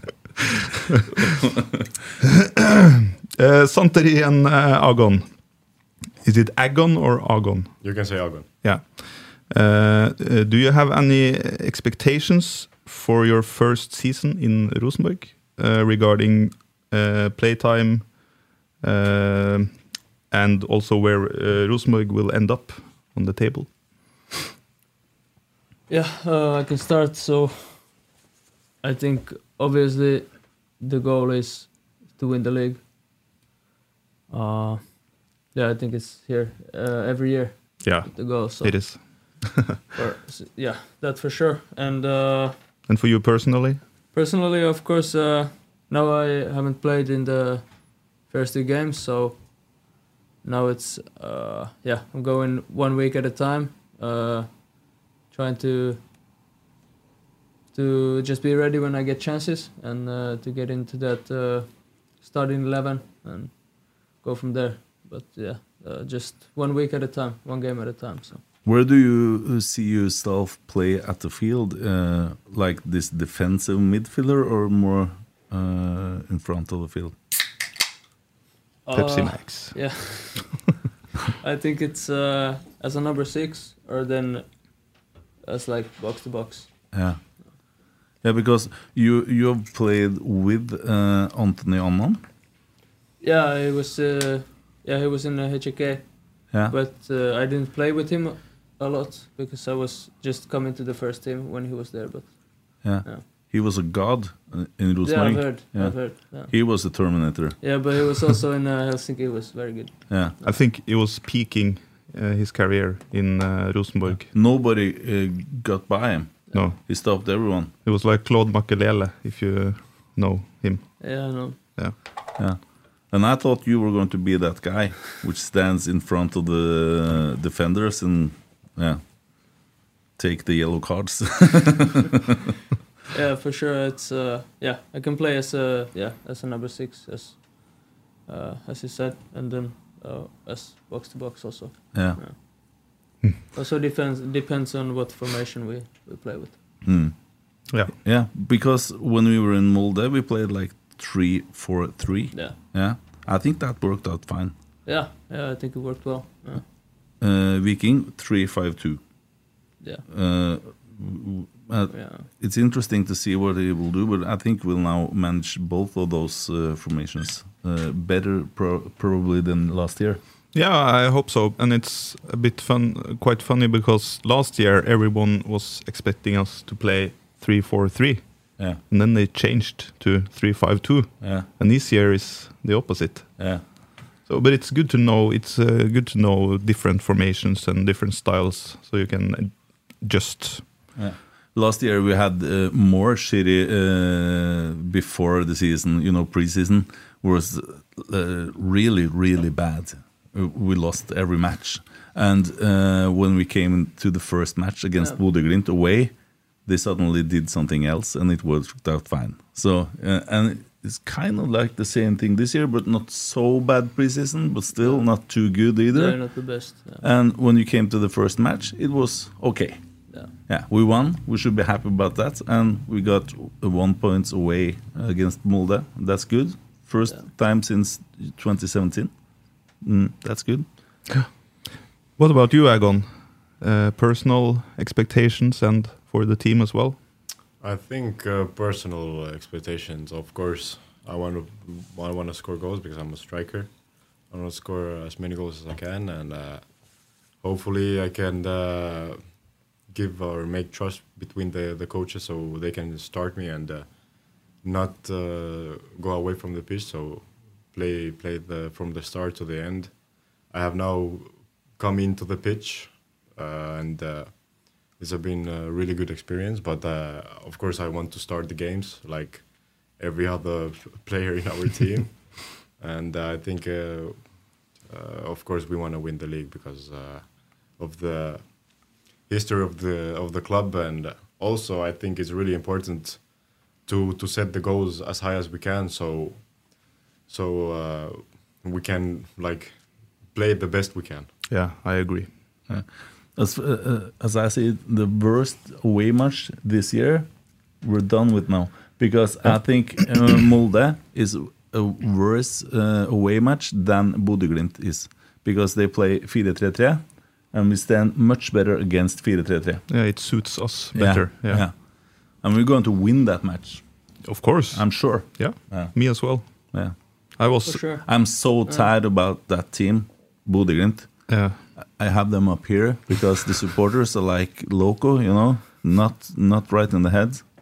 uh, Santeri and uh, Agon. Is it Agon or Agon? You can say Agon. Yeah. Uh, uh, do you have any expectations for your first season in Rosenborg uh, regarding uh, playtime uh, and also where uh, Rosenborg will end up on the table? Yeah, uh, I can start. So, I think obviously the goal is to win the league. Uh, yeah, I think it's here uh, every year Yeah, the goal. So it is. for- s- yeah, that for sure. And uh, And for you personally? personally, of course, uh, now I haven't played in the first two games, so now it's uh, yeah, I'm going one week at a time, uh, trying to to just be ready when I get chances and uh, to get into that uh, starting eleven and go from there. But yeah, uh, just one week at a time, one game at a time. So. Where do you uh, see yourself play at the field? Uh, like this defensive midfielder or more uh, in front of the field? Pepsi Uh, Max. Yeah. I think it's uh, as a number six, or then as like box to box. Yeah. Yeah, because you you have played with uh, Anthony Annan. Yeah, it was. Uh, yeah, he was in the HK, Yeah. but uh, I didn't play with him a lot because I was just coming to the first team when he was there. But yeah. yeah. He was a god uh, in yeah, Rosenborg. I've heard. Yeah. I've heard. Yeah. He was the Terminator. yeah, but he was also in uh, Helsinki. He was very good. Yeah. I think it was peaking uh, his career in uh, Rosenborg. Nobody uh, got by him. No, He stopped everyone. it was like Claude Makelele, if you know him. Yeah, I know. Yeah. Yeah. And I thought you were going to be that guy which stands in front of the defenders and yeah, take the yellow cards. Yeah, for sure. It's uh, yeah, I can play as a yeah as a number six as uh, as you said, and then uh, as box to box also. yeah. Also depends depends on what formation we, we play with. Mm. Yeah. Yeah, because when we were in Molde, we played like three, four, three. Yeah, Yeah, I think that worked out fine. yeah, yeah. I think it worked well. Yeah, Uh, Viking three five two. yeah. Uh, w- w- uh, yeah. it's interesting to see what he will do, but I think we'll now manage both of those uh, formations uh, better, pro- probably than last year. Yeah, I hope so. And it's a bit fun, quite funny because last year everyone was expecting us to play 3 4 3, Yeah, and then they changed to 3 5 2. yeah, And this year is the opposite. yeah. So, but it's good to know. It's uh, good to know different formations and different styles, so you can just Last year we had uh, more shitty uh, before the season. You know, preseason was uh, really, really bad. Uh, We lost every match, and uh, when we came to the first match against Yeah. Bodø Glimt away, they suddenly did something else, and it worked out fine. So, uh, and it's kind of like the same thing this year, but not so bad preseason, but still not too good either. They're not the best. Yeah. And when you came to the first match, it was okay. Yeah. Yeah, we won. We should be happy about that. And we got one point away against Molde. That's good. First Yeah. time since 2017. Mm, that's good. What about you, Agon? Uh, personal expectations and for the team as well. I think uh, personal expectations. Of course, I want to I want to score goals because I'm a striker. I want to score as many goals as I can, and uh, hopefully, I can uh, give or make trust between the the coaches so they can start me and uh, not uh, go away from the pitch. So play play the from the start to the end. I have now come into the pitch, uh, and. Uh, it's been a really good experience but uh, of course i want to start the games like every other player in our team and i think uh, uh, of course we want to win the league because uh, of the history of the of the club and also i think it's really important to to set the goals as high as we can so so uh, we can like play the best we can Yeah, I agree. As, uh, uh, as I see it, the worst away match this year, we're done with now. Because I think uh, Molde is a worse uh, away match than Bodø Glimt is. Because they play 4-3-3, and we stand much better against 4-3-3. Yeah, it suits us better. Yeah, And we're going to win that match. of course. I'm sure. yeah. Yeah. me as well. Yeah. I was. For sure. I'm so tired about that team, Bodø Glimt. Yeah, I have them up here because the supporters are like loco, you know, not not right in the head.